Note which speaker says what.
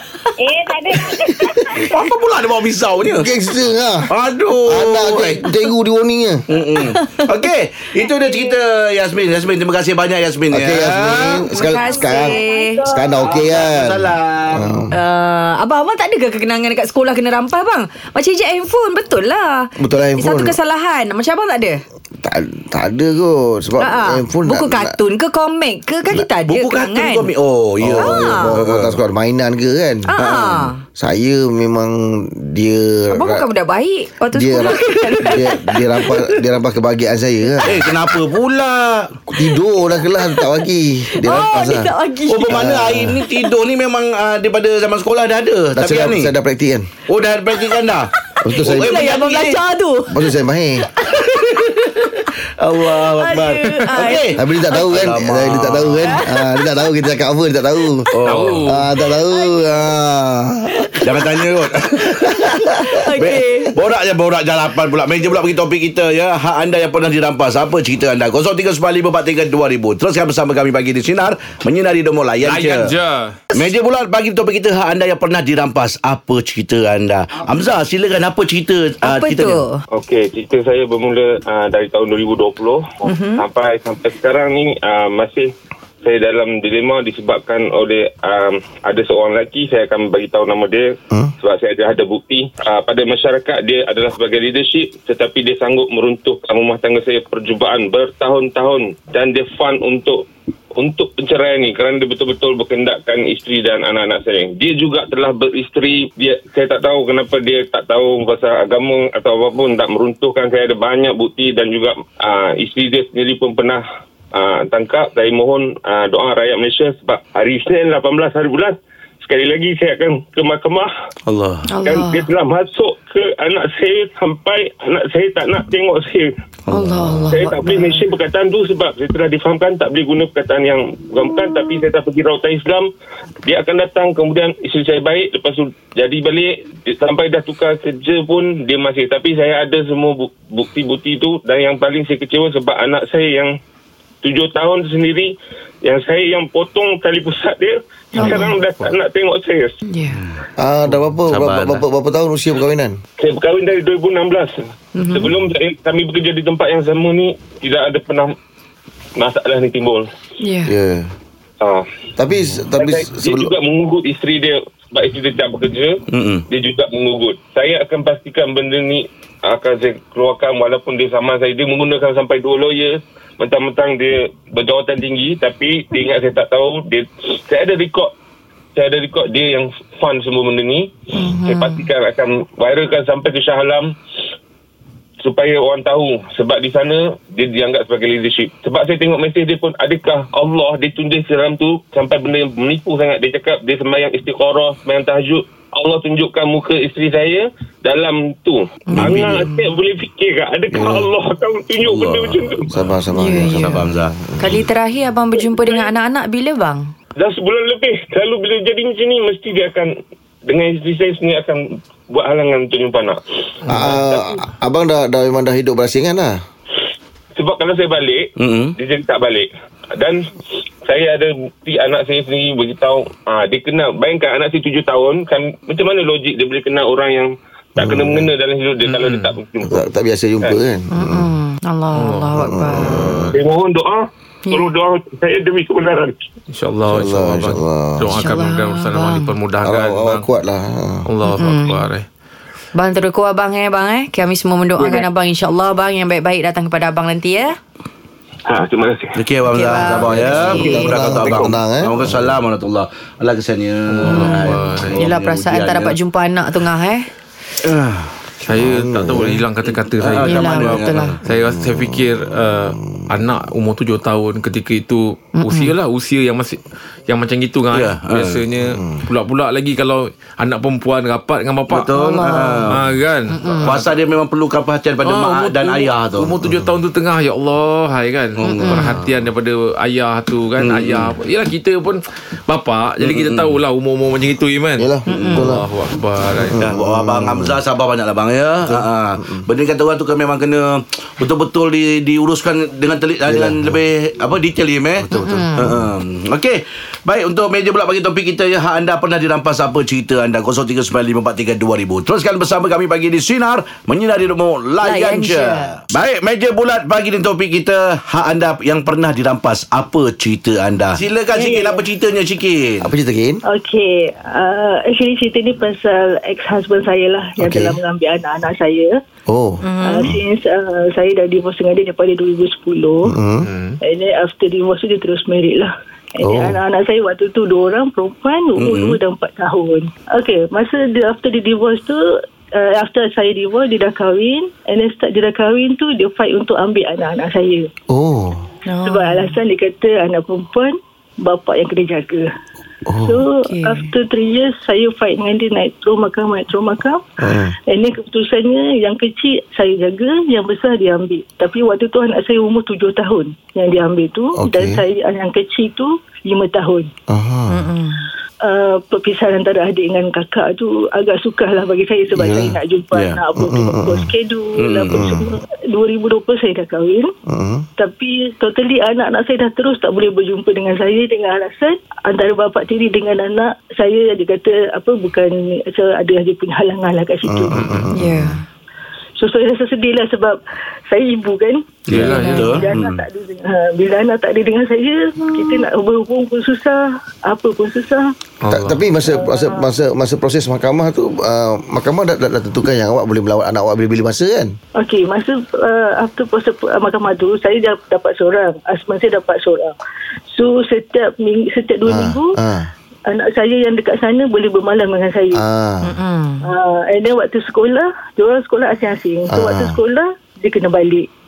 Speaker 1: Eh, tak ada.
Speaker 2: Apa pula dia bawa pisau ni?
Speaker 3: Gangster lah.
Speaker 2: Aduh.
Speaker 3: Anak cik, cikgu di warning je.
Speaker 2: Mm-mm. Okey, itu dia cerita Yasmin. Yasmin, terima kasih banyak Yasmin. ya.
Speaker 3: Okey Yasmin. Sekarang,
Speaker 4: Terima kasih.
Speaker 3: sekarang, sekarang dah okey kan?
Speaker 2: Salam.
Speaker 4: Uh, abang-abang tak ada ke kenangan dekat sekolah kena rampas bang? Macam ejek handphone, betul lah.
Speaker 3: Betul lah handphone.
Speaker 4: Satu kesalahan. Macam abang tak ada?
Speaker 3: Tak, tak ada kot. Sebab
Speaker 4: Ha-ha.
Speaker 3: Oh, handphone
Speaker 4: Ha, Buku
Speaker 3: nak- Lah,
Speaker 4: kartun ke komik ke kan kita ada
Speaker 2: Buku kartun
Speaker 4: kenangan.
Speaker 2: komik. Oh, ya.
Speaker 3: Oh,
Speaker 2: Yeah.
Speaker 3: kau, kau tak suka ada mainan ke kan?
Speaker 4: Ah.
Speaker 3: Saya memang dia...
Speaker 4: Abang bukan budak baik. Waktu
Speaker 3: dia, lah.
Speaker 4: sekolah.
Speaker 3: dia, dia rampas dia rampas kebahagiaan saya kan.
Speaker 2: Eh, kenapa pula?
Speaker 3: Tidur dah kelas tak bagi.
Speaker 4: oh,
Speaker 3: Dia rampas
Speaker 4: dia
Speaker 3: lah.
Speaker 4: tak lagi.
Speaker 2: Oh, bermakna hari ni tidur ni memang uh, daripada zaman sekolah dah ada.
Speaker 3: Dah
Speaker 2: Tapi
Speaker 3: saya,
Speaker 2: ni.
Speaker 3: dah, saya dah praktik kan
Speaker 2: Oh, dah praktikan dah.
Speaker 3: Lepas tu saya
Speaker 2: Oh, eh,
Speaker 4: Itulah yang abang
Speaker 2: berjadi ni.
Speaker 4: belajar tu.
Speaker 3: Lepas tu saya main
Speaker 2: Allahu Akbar.
Speaker 4: Aduh, ai.
Speaker 2: Okey.
Speaker 3: Tapi dia tak tahu kan Alamak. Dia tak tahu kan ha, Dia tak tahu Kita cakap apa Dia tak tahu
Speaker 2: Oh.
Speaker 5: Tahu.
Speaker 3: Ah, Tak tahu ha.
Speaker 2: Jangan tanya kot.
Speaker 4: Okey.
Speaker 2: Be- Borak je borak jalapan pula. Meja pula bagi topik kita ya. Hak anda yang pernah dirampas. Apa cerita anda? 0395432000. Teruskan bersama kami bagi di sinar menyinari demo layan
Speaker 5: Layan je.
Speaker 2: Meja bulat bagi topik kita hak anda yang pernah dirampas. Apa cerita anda? Hamzah, silakan apa cerita ah,
Speaker 4: Apa
Speaker 2: cerita
Speaker 4: tu?
Speaker 2: dia?
Speaker 6: Okey, cerita saya bermula uh, dari tahun 2020 uh-huh. sampai sampai sekarang ni uh, masih saya dalam dilema disebabkan oleh um, ada seorang lelaki saya akan bagi tahu nama dia hmm? sebab saya ada ada bukti uh, pada masyarakat dia adalah sebagai leadership tetapi dia sanggup meruntuhkan rumah tangga saya percubaan bertahun-tahun dan dia fund untuk untuk penceraian ni kerana dia betul-betul berkendakkan isteri dan anak-anak saya. Dia juga telah beristeri. Dia saya tak tahu kenapa dia tak tahu pasal agama atau apa pun tak meruntuhkan saya ada banyak bukti dan juga uh, isteri dia sendiri pun pernah uh, tangkap. Saya mohon uh, doa rakyat Malaysia sebab hari Isnin 18 hari bulan sekali lagi saya akan ke mahkamah
Speaker 2: Allah.
Speaker 6: dan
Speaker 4: Allah.
Speaker 6: Kan, dia telah masuk ke anak saya sampai anak saya tak nak tengok saya.
Speaker 4: Allah Allah.
Speaker 6: Saya tak boleh mention perkataan tu sebab saya telah difahamkan tak boleh guna perkataan yang bukan-bukan tapi saya dah pergi Rautan Islam dia akan datang kemudian isteri saya baik lepas tu jadi balik dia- sampai dah tukar kerja pun dia masih tapi saya ada semua bu- bukti-bukti tu dan yang paling saya kecewa sebab anak saya yang tujuh tahun sendiri yang saya yang potong tali pusat dia sekarang dah tak nak tengok saya
Speaker 4: Ya.
Speaker 3: Ah, dah berapa,
Speaker 2: Sabar
Speaker 3: berapa,
Speaker 2: lah.
Speaker 3: berapa, berapa tahun usia perkahwinan?
Speaker 6: saya berkahwin dari 2016 sebelum saya, kami bekerja di tempat yang sama ni tidak ada pernah masalah ni timbul
Speaker 4: Ya.
Speaker 3: Ya. Yeah.
Speaker 6: Ah.
Speaker 3: Tapi tapi
Speaker 6: Tapi dia
Speaker 3: sebelum Mhm.
Speaker 6: juga mengugut isteri dia sebab isteri dia tak bekerja.
Speaker 2: Mm-mm.
Speaker 6: Dia juga mengugut. Saya akan pastikan benda ni akan saya keluarkan walaupun dia sama saya dia menggunakan sampai dua lawyer mentang-mentang dia berjawatan tinggi tapi dia ingat saya tak tahu dia saya ada rekod saya ada rekod dia yang fund semua benda ni mm-hmm. saya pastikan akan viralkan sampai ke Shah Alam supaya orang tahu sebab di sana dia dianggap sebagai leadership sebab saya tengok mesej dia pun adakah Allah dia tulis dalam tu sampai benda yang menipu sangat dia cakap dia sembahyang istikharah sembahyang tahajud Allah tunjukkan muka isteri saya dalam tu anak saya boleh fikir kak adakah Allah tahu tunjuk benda macam tu
Speaker 3: Sabar, sabar.
Speaker 4: Ya,
Speaker 3: sabar.
Speaker 4: ya.
Speaker 2: Sabar Hamzah.
Speaker 4: Kali terakhir abang berjumpa dengan anak-anak bila bang?
Speaker 6: dah sebulan lebih selalu bila jadi macam ni mesti dia akan dengan isteri saya sendiri akan buat halangan untuk jumpa anak
Speaker 3: Ah, abang dah, dah memang dah hidup berasingan lah.
Speaker 6: Sebab kalau saya balik,
Speaker 2: Mm-mm.
Speaker 6: mm-hmm. dia jadi tak balik. Dan saya ada bukti anak saya sendiri beritahu, ah, dia kenal, bayangkan anak saya tujuh tahun, kan macam mana logik dia boleh kenal orang yang tak kena mengena dalam hidup dia kalau dia tak berjumpa.
Speaker 3: Mm. Tak, tak biasa
Speaker 6: Eh.
Speaker 3: jumpa kan?
Speaker 4: Hmm. Allah Allah
Speaker 3: Oh,
Speaker 4: Akbar.
Speaker 6: Saya mohon doa, tolong doa saya demi kebenaran.
Speaker 5: InsyaAllah.
Speaker 3: InsyaAllah,
Speaker 5: InsyaAllah.
Speaker 3: insyaAllah.
Speaker 5: Doakan
Speaker 4: InsyaAllah,
Speaker 5: mudah-mudahan urusan awak
Speaker 4: abang.
Speaker 5: dipermudahkan.
Speaker 3: Awak, awak
Speaker 4: Hmm.
Speaker 5: bang.
Speaker 3: kuat lah. Ha.
Speaker 5: Allah Akbar eh.
Speaker 4: Bang terkuat abang eh bang eh. Kami semua mendoakan
Speaker 1: Ya,
Speaker 4: abang insya-Allah bang yang baik-baik datang kepada abang nanti ya.
Speaker 6: Ha, terima kasih.
Speaker 2: Okey abang
Speaker 4: Okey,
Speaker 2: okay,
Speaker 4: Abang.
Speaker 2: sabar ya.
Speaker 4: Okey.
Speaker 2: Kita berdoa kata abang.
Speaker 3: Tenang, eh.
Speaker 2: Waalaikumsalam warahmatullahi. Allah ya. kesannya. Hmm.
Speaker 4: Yelah ya. perasaan tak dapat jumpa anak tengah eh.
Speaker 5: Saya tak tahu boleh hilang kata-kata
Speaker 2: Ah,
Speaker 5: saya.
Speaker 4: Yelah
Speaker 2: mana,
Speaker 4: betul lah.
Speaker 5: Saya rasa saya fikir uh, anak umur tujuh tahun ketika itu mm usia lah usia yang masih yang macam gitu kan.
Speaker 2: Ya,
Speaker 5: Yeah,
Speaker 2: ah.
Speaker 5: Biasanya pula-pula lagi kalau anak perempuan rapat dengan bapak.
Speaker 2: Betul.
Speaker 5: Ha,
Speaker 2: Ah.
Speaker 5: kan.
Speaker 2: Pasal dia memang perlukan perhatian pada
Speaker 5: Ah,
Speaker 2: mak dan
Speaker 5: umur-
Speaker 2: ayah tu. Hmm.
Speaker 5: Umur tujuh tahun tu tengah Ya Allah hai kan Perhatian daripada ayah tu kan Ayah apa. Yelah kita pun Bapak Jadi
Speaker 2: Hmm.
Speaker 5: kita tahulah Umur-umur macam itu Iman
Speaker 3: Yelah, betul lah.
Speaker 5: Allahu Akbar kan.
Speaker 2: Ya, buat abang Hamzah sabar banyaklah bang ya. Ha. ha. Benda ni kata orang tu kan memang kena betul-betul di, diuruskan dengan telit eh, dengan lebih apa detail ya meh. Betul betul. Ha. ha. Okey. Baik untuk meja pula bagi topik kita ya hak anda pernah dirampas apa cerita anda 0395432000. Teruskan bersama kami pagi di sinar menyinari rumah layan
Speaker 4: Layan
Speaker 2: je.
Speaker 4: je.
Speaker 2: Baik meja bulat pagi ni topik kita hak anda yang pernah dirampas apa cerita anda. Silakan sikit apa ceritanya sikit.
Speaker 3: Apa cerita Kin?
Speaker 7: Okay, uh, actually cerita ni pasal ex-husband saya lah yang
Speaker 3: Okey.
Speaker 7: okay. telah mengambil anak-anak saya.
Speaker 3: Oh.
Speaker 7: Uh, since uh, saya dah divorce dengan dia daripada 2010.
Speaker 3: Hmm.
Speaker 7: Mm. And then after divorce tu dia terus married lah. And
Speaker 3: Oh. Hmm.
Speaker 7: oh. anak-anak saya waktu tu dua orang perempuan umur mm. 2 dan 4 tahun. Okay, masa dia, after dia divorce tu, uh, after saya divorce dia dah kahwin. And then start dia dah kahwin tu, dia fight untuk ambil anak-anak saya.
Speaker 3: Oh.
Speaker 7: Oh. Sebab alasan dia kata anak perempuan bapa yang kena jaga. Oh, so
Speaker 4: okey.
Speaker 7: okay. after 3 years saya fight dengan dia naik turun makam naik turun makam.
Speaker 3: Hmm.
Speaker 7: And then keputusannya yang kecil saya jaga, yang besar dia ambil. Tapi waktu tu anak saya umur 7 tahun yang dia ambil tu
Speaker 3: Okey.
Speaker 7: okay. dan saya yang kecil tu 5 tahun.
Speaker 3: Aha.
Speaker 7: Uh, perpisahan antara adik dengan kakak tu agak sukar lah bagi saya sebab
Speaker 3: Yelah.
Speaker 7: saya nak jumpa
Speaker 2: Ya.
Speaker 7: yeah. anak apa mm, schedule mm, apa semua. 2020 saya dah kahwin.
Speaker 3: Hmm.
Speaker 7: Tapi totally anak-anak saya dah terus tak boleh berjumpa dengan saya dengan alasan antara bapa tiri dengan anak saya dia kata apa bukan saya ada dia punya halangan lah kat situ.
Speaker 4: Ya.
Speaker 7: So saya rasa sedih lah sebab saya ibu kan.
Speaker 2: Ya,
Speaker 5: Yelah, yelah.
Speaker 7: Bila
Speaker 2: Mm.
Speaker 7: anak tak ada dengan, ha, bila anak tak ada dengan saya kita nak berhubung pun susah, apa pun susah.
Speaker 3: Ta- tapi masa masa masa masa proses mahkamah tu uh, mahkamah dah, dah, dah tentukan yang awak boleh melawat anak awak bila-bila masa kan.
Speaker 7: Okey, masa uh, after proses uh, mahkamah tu saya dah dapat seorang, asma saya dapat seorang. So setiap minggu, setiap dua minggu
Speaker 3: Ah.
Speaker 7: anak saya yang dekat sana boleh bermalam dengan saya.
Speaker 3: Ah.
Speaker 4: Hmm.
Speaker 7: Uh, and then waktu sekolah, diorang sekolah asing-asing.
Speaker 3: Ah.
Speaker 7: So, waktu sekolah, dia kena balik.